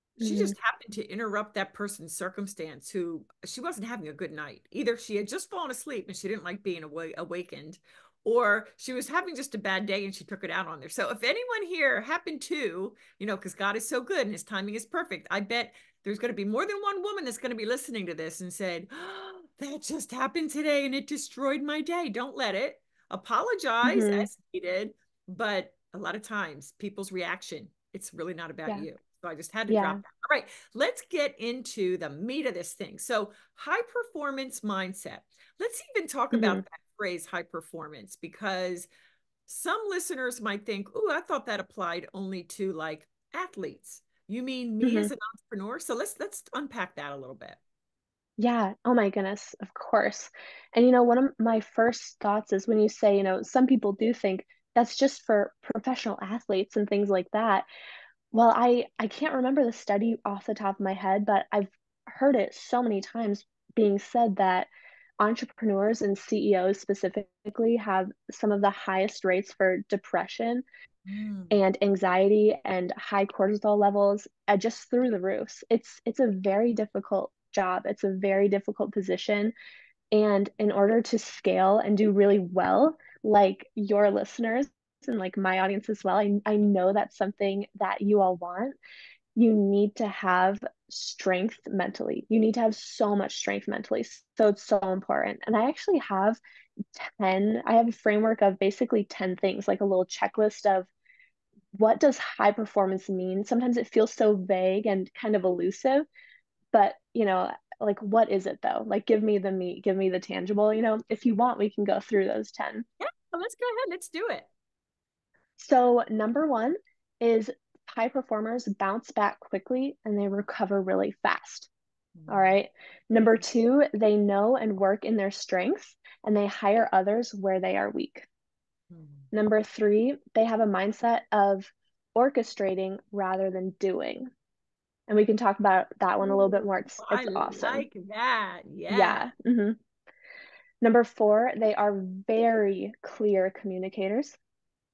She mm-hmm. just happened to interrupt that person's circumstance who she wasn't having a good night. Either she had just fallen asleep and she didn't like being awa- awakened, or she was having just a bad day and she took it out on there. So if anyone here happened to, you know, because God is so good and his timing is perfect, I bet there's going to be more than one woman that's going to be listening to this and said, oh, that just happened today and it destroyed my day. Don't let it. Apologize mm-hmm. as needed. But a lot of times people's reaction, it's really not about yeah. you. So I just had to yeah. drop that. All right, let's get into the meat of this thing. So high performance mindset. Let's even talk mm-hmm. about that phrase high performance because some listeners might think, oh, I thought that applied only to like athletes. You mean me mm-hmm. as an entrepreneur? So let's let's unpack that a little bit. Yeah. Oh my goodness. Of course. And you know, one of my first thoughts is when you say, you know, some people do think that's just for professional athletes and things like that. Well, I I can't remember the study off the top of my head, but I've heard it so many times being said that entrepreneurs and CEOs specifically have some of the highest rates for depression mm. and anxiety and high cortisol levels uh, just through the roofs. It's it's a very difficult job. It's a very difficult position. And in order to scale and do really well, like your listeners and like my audience as well, I, I know that's something that you all want. You need to have strength mentally. You need to have so much strength mentally. So it's so important. And I actually have 10, I have a framework of basically 10 things, like a little checklist of what does high performance mean? Sometimes it feels so vague and kind of elusive, but you know like what is it though like give me the meat give me the tangible you know if you want we can go through those 10 yeah let's go ahead let's do it so number one is high performers bounce back quickly and they recover really fast mm-hmm. all right number two they know and work in their strengths and they hire others where they are weak mm-hmm. number three they have a mindset of orchestrating rather than doing. And we can talk about that one a little bit more. It's, it's I awesome. like that. Yeah. Yeah. hmm Number four, they are very clear communicators.